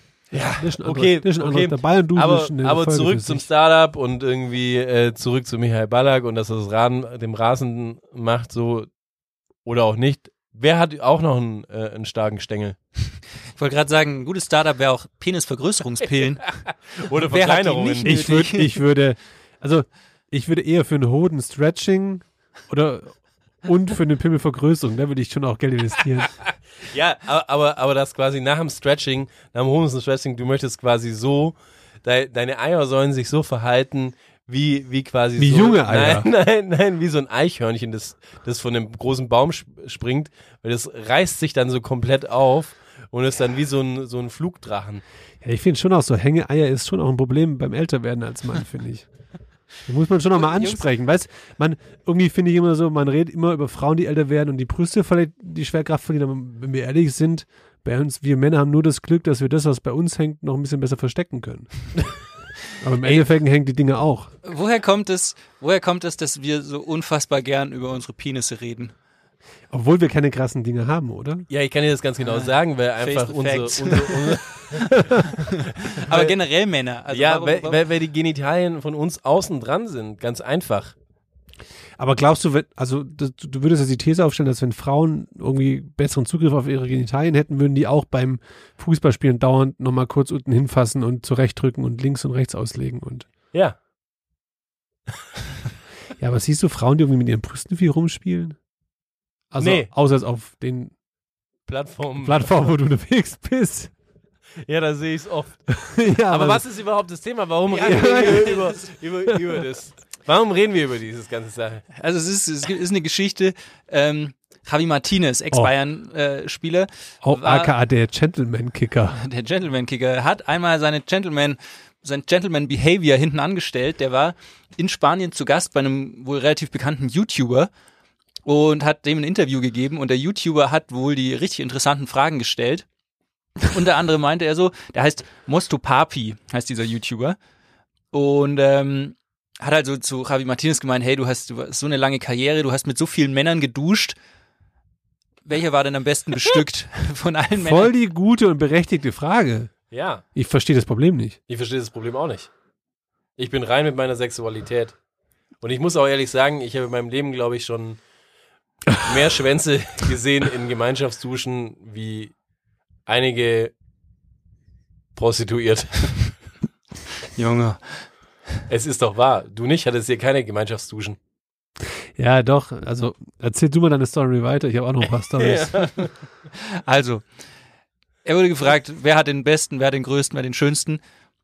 Ja, das ist ein anderer- okay, das ist ein okay. anderer- Der Bayern du Aber, aber zurück zum Startup und irgendwie äh, zurück zu Michael Ballack und dass er das Raden, dem Rasen macht, so oder auch nicht. Wer hat auch noch einen, äh, einen starken Stängel? Ich wollte gerade sagen, ein gutes Startup wäre auch Penisvergrößerungspillen. Oder Wer hat die Verkleinerungen? nicht? nötig. Ich würde, ich würde, also ich würde eher für einen Hoden Stretching oder und für eine Pimmelvergrößerung, da würde ich schon auch Geld investieren. Ja, aber, aber, aber das quasi nach dem Stretching, nach dem Homeless Stretching, du möchtest quasi so, de, deine Eier sollen sich so verhalten, wie, wie quasi Wie so. junge Eier. Nein, nein, nein, wie so ein Eichhörnchen, das, das von einem großen Baum sp- springt, weil das reißt sich dann so komplett auf und ist dann wie so ein, so ein Flugdrachen. Ja, ich finde schon auch so, Hängeeier ist schon auch ein Problem beim Älterwerden als Mann, finde ich. Da muss man schon auch mal ansprechen, weißt man, irgendwie finde ich immer so, man redet immer über Frauen, die älter werden und die Brüste vielleicht die Schwerkraft verlieren, aber wenn wir ehrlich sind, bei uns, wir Männer haben nur das Glück, dass wir das, was bei uns hängt, noch ein bisschen besser verstecken können. aber im Endeffekt hängen die Dinge auch. woher kommt es, woher kommt es, dass wir so unfassbar gern über unsere Penisse reden? Obwohl wir keine krassen Dinge haben, oder? Ja, ich kann dir das ganz genau sagen, weil einfach Ah, the unsere, facts. unsere, unsere Aber generell Männer. Also ja, warum, weil, warum, weil, weil die Genitalien von uns außen dran sind, ganz einfach. Aber glaubst du, wenn, also das, du würdest jetzt die These aufstellen, dass wenn Frauen irgendwie besseren Zugriff auf ihre Genitalien hätten, würden die auch beim Fußballspielen dauernd nochmal kurz unten hinfassen und zurechtdrücken und links und rechts auslegen und. Ja. Ja, aber siehst du Frauen, die irgendwie mit ihren Brüsten viel rumspielen? Also Nee. außer jetzt auf den Plattformen. Plattformen, wo du unterwegs bist. ja, da sehe ich es oft. ja, Aber was ist überhaupt das Thema? Warum Ja, reden wir über, das- über, über das? Warum reden wir über dieses ganze Sache? also es ist, es gibt- ist eine Geschichte, ähm, Javi Martinez, äh, Ex-Bayern-Spieler, Auch war- aka der Gentleman-Kicker. der Gentleman-Kicker, hat einmal seine Gentleman, sein Gentleman-Behavior hinten angestellt. Der war in Spanien zu Gast bei einem wohl relativ bekannten YouTuber und hat dem ein Interview gegeben und der YouTuber hat wohl die richtig interessanten Fragen gestellt. Unter anderem meinte er so, der heißt Mosto Papi, heißt dieser YouTuber. Und ähm, hat halt so zu Javi Martinez gemeint, hey, du hast, du hast so eine lange Karriere, du hast mit so vielen Männern geduscht. Welcher war denn am besten bestückt von allen Männern? Voll die gute und berechtigte Frage. Ja, Ich verstehe das Problem nicht. ich verstehe das Problem auch nicht. Ich bin rein mit meiner Sexualität. Und ich muss auch ehrlich sagen, ich habe in meinem Leben, glaube ich, schon mehr Schwänze gesehen in Gemeinschaftsduschen wie einige Prostituierte. Junge. Es ist doch wahr. Du nicht hattest hier keine Gemeinschaftsduschen. Ja, doch. Also erzähl du mal deine Story weiter. Ich habe auch noch ein paar Stories. Also, er wurde gefragt, wer hat den besten, wer hat den größten, wer den schönsten.